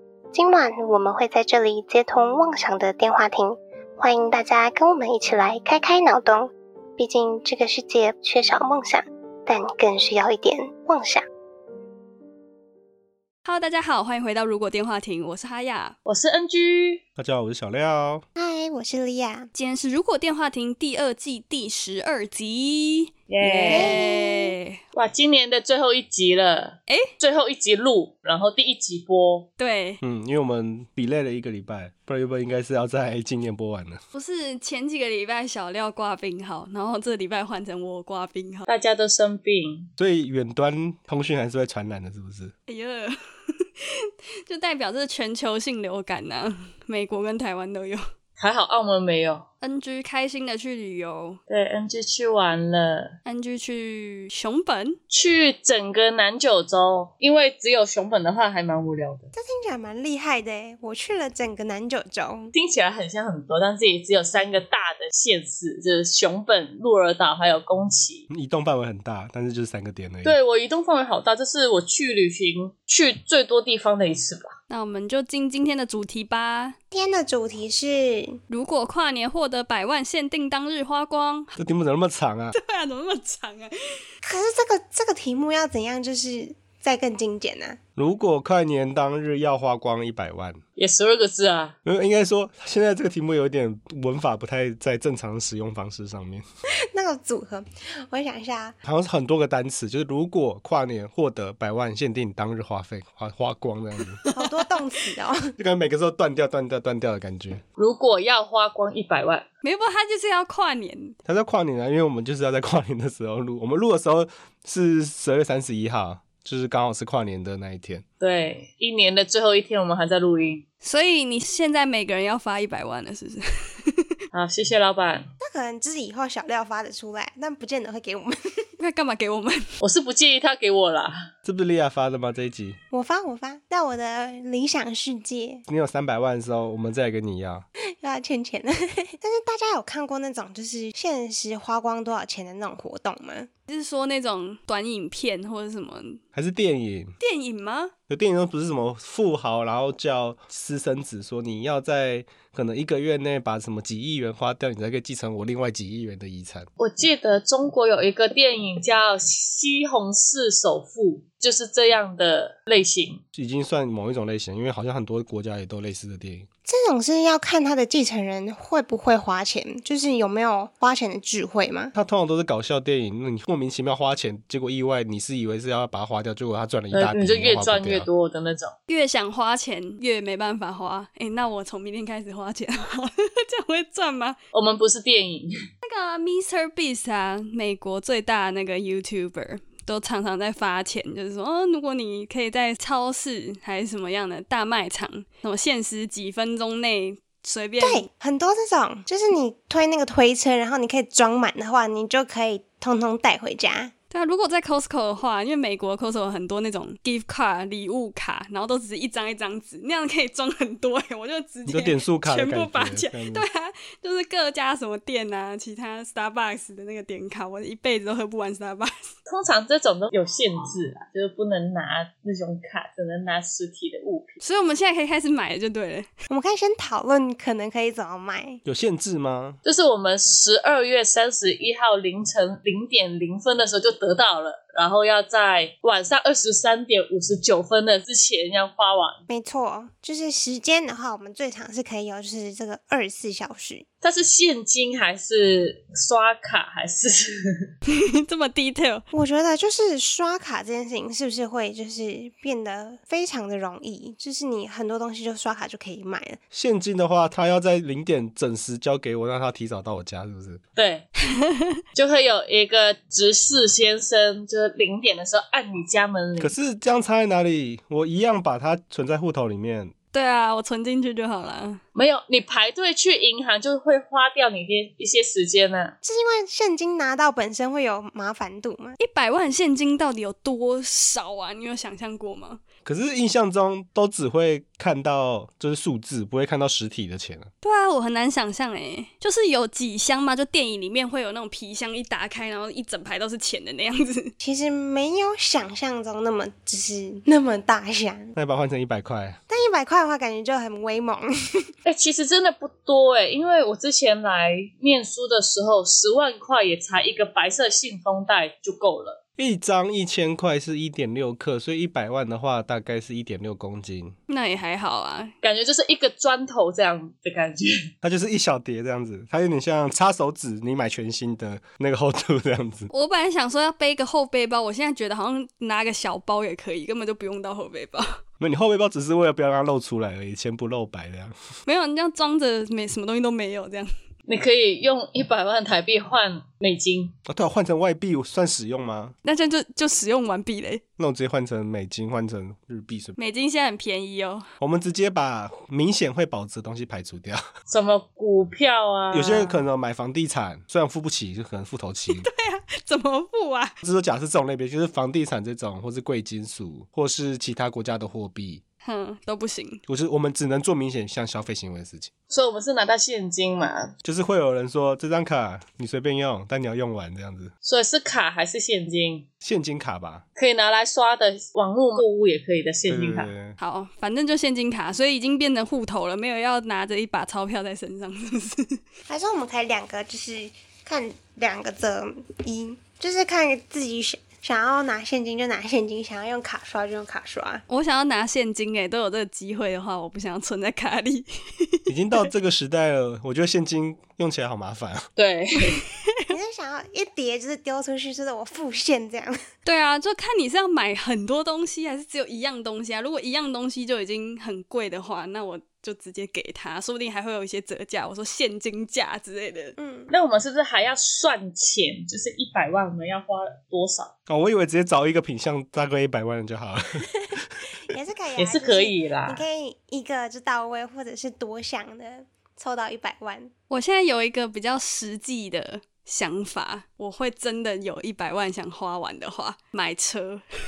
今晚我们会在这里接通妄想的电话亭，欢迎大家跟我们一起来开开脑洞。毕竟这个世界缺少梦想，但更需要一点妄想。 Hello，大家好，欢迎回到《如果电话亭》，我是哈雅。我是 NG，大家好，我是小廖。嗨，我是莉亚。今天是《如果电话亭》第二季第十二集，耶！耶！哇，今年的最后一集了，诶最后一集录，然后第一集播，对，嗯，因为我们 delay 了一个礼拜，不然原本应该是要在今年播完的。不是前几个礼拜小廖挂病号，然后这礼拜换成我挂病号。大家都生病，所以远端通讯还是会传染的，是不是？哎呀， 就代表这是全球性流感呐、美国跟台湾都有。还好澳门没有。 NG 开心的去旅游对，NG 去玩了， ，NG 去熊本，去整个南九州，因为只有熊本的话还蛮无聊的，这听起来蛮厉害的诶，我去了整个南九州，听起来很像很多，但是也只有三个大的县市，就是熊本、鹿儿岛还有宫崎。移动范围很大，但是就是三个点而已。，对我移动范围好大，这是我去旅行去最多地方的一次吧。那我们就进今天的主题吧。今天的主题是如果跨年获得百万限定当日花光， 这题目怎么那么长啊？ 对啊，怎么那么长啊？可是这个这个题目要怎样，就是再更精简呢、如果跨年当日要花光一百万，也十二个字啊，没有，应该说现在这个题目有点文法不太在正常的使用方式上面，那个组合，我想一下啊，好像是很多个单词，就是如果跨年获得百万限定当日花费花花光这样子， 好多动词哦。就感觉每个字都断掉、断掉、断掉的感觉。如果要花光一百万， 没有，他就是要跨年，他在跨年啊，因为我们就是要在跨年的时候录，我们录的时候是十二月三十一号，就是刚好是跨年的那一天。对，一年的最后一天我们还在录音。所以你现在每个人要发一百万了，是不是？ 好，谢谢老板，那可能就是以后小料发的出来，但不见得会给我们。 那干嘛给我们？我是不介意他给我啦。这不是莉亚发的吗？这一集我发我发，在我的理想世界你有三百万的时候，我们再跟你要。又要欠钱 了。但是大家有看过那种就是限时花光多少钱的那种活动吗？就是说那种短影片或者什么还是电影？电影吗？有电影都不是什么富豪，然后叫私生子说你要在可能一个月内把什么几亿元花掉，你才可以继承我另外几亿元的遗产。我记得中国有一个电影叫《西红柿首富》，就是这样的类型。已经算某一种类型，因为好像很多国家也都类似的电影。这种是要看他的继承人会不会花钱，就是有没有花钱的智慧嘛。它通常都是搞笑电影，那你莫名其妙花钱，结果意外，你是以为是要把它花掉，结果他赚了一大呃，笔，你就越花不赚越掉。多的那种，越想花钱越没办法花。哎、那我从明天开始花钱， 这样会赚吗？我们不是电影，那个啊 Mr. Beast 啊，美国最大的那个 YouTuber。都常常在发钱，就是说，哦，如果你可以在超市还是什么样的大卖场，什么限时几分钟内随便对，很多这种，就是你推那个推车，然后你可以装满的话，你就可以通通带回家。对啊，如果在 Costco 的话，因为美国 Costco 有很多那种 gift card 礼物卡，然后都只是一张一张纸，那样可以装很多、欸。 我就直你接就点数卡的全部感把觉嗯钱，这样子对啊，就是各家什么店啊，其他 Starbucks 的那个点卡，我一辈子都喝不完 Starbucks。 通常这种都有限制啊，就是不能拿那种卡，只能拿实体的物品。所以我们现在可以开始买了就对了。 我们可以先讨论可能可以怎么买。有限制吗？就是我们十二月三十一号凌晨零点零分的时候就得到了，然后要在晚上二十三点五十九分的之前要花完。没错，就是时间的话，我们最长是可以有，就是这个二十四小时。它是现金还是刷卡还是？ 这么 detail，我觉得就是刷卡这件事情，是不是会就是变得非常的容易？就是你很多东西就刷卡就可以买了。现金的话，他要在零点准时交给我，让他提早到我家，是不是？对，就会有一个执事先生，就是零点的时候按你家门铃可。是这样差在哪里？我一样把它存在户头里面。对啊，我存进去就好了。没有，你排队去银行就会花掉你的一些时间呢、是因为现金拿到本身会有麻烦度吗？一百万现金到底有多少啊？你有想象过吗？可是印象中都只会看到就是数字，不会看到实体的钱啊。对啊，我很难想象哎，就是有几箱嘛，就电影里面会有那种皮箱一打开，然后一整排都是钱的那样子。 其实没有想象中那么就是那么大箱，那你把它换成一百块，但一百块的话感觉就很威猛。哎、其实真的不多哎、因为我之前来念书的时候，十万块也才一个白色信封袋就够了。一张一千块是一点六克，所以一百万的话大概是一点六公斤，那也还好啊，感觉就是一个砖头这样的感觉， 它就是一小叠这样子，它有点像擦手指，你买全新的那个 厚度这样子。我本来想说要背一个后背包，我现在觉得好像拿个小包也可以，根本就不用到后背包。 那你后背包只是为了不要让它露出来而已，钱不露白这样。没有，你这样装着没什么东西都没有，这样你可以用一百万台币换美金。啊，对啊，换成外币算使用吗？那这样就就使用完毕嘞。那我直接换成美金，换成日币什么？美金现在很便宜哦， 我们直接把明显会保值的东西排除掉。什么股票啊？有些人可能买房地产，虽然付不起，就可能付头期。怎么付啊？这是假设这种类别，就是房地产这种，或是贵金属，或是其他国家的货币。哼，都不行。我是我们只能做明显像消费行为的事情，所以我们是拿到现金嘛，就是会有人说这张卡你随便用，但你要用完这样子，所以是卡还是现金？现金卡吧，可以拿来刷的网络购物也可以的对现对金卡对。对 好，反正就现金卡，所以已经变成户头了，没有要拿着一把钞票在身上，是不是？还是我们可以两个就是看两个择一，就是看自己想想要拿现金就拿现金，想要用卡刷就用卡刷。我想要拿现金诶，都有这个机会的话，我不想要存在卡里。 已经到这个时代了，我觉得现金用起来好麻烦 啊。对， 你是想要一叠就是丢出去，就是我付现这样？对啊，就看你是要买很多东西，还是只有一样东西啊？如果一样东西就已经很贵的话，那我就直接给他，说不定还会有一些折价。我说现金价之类的，嗯，那我们是不是还要算钱？就是一百万，我们要花多少？哦，我以为直接找一个品相大概一百万就好了。 也是可以、啊，也是可以啦你。可以一个就到位，或者是多想的凑到一百万。我现在有一个比较实际的想法，我会真的有一百万想花完的话，买车。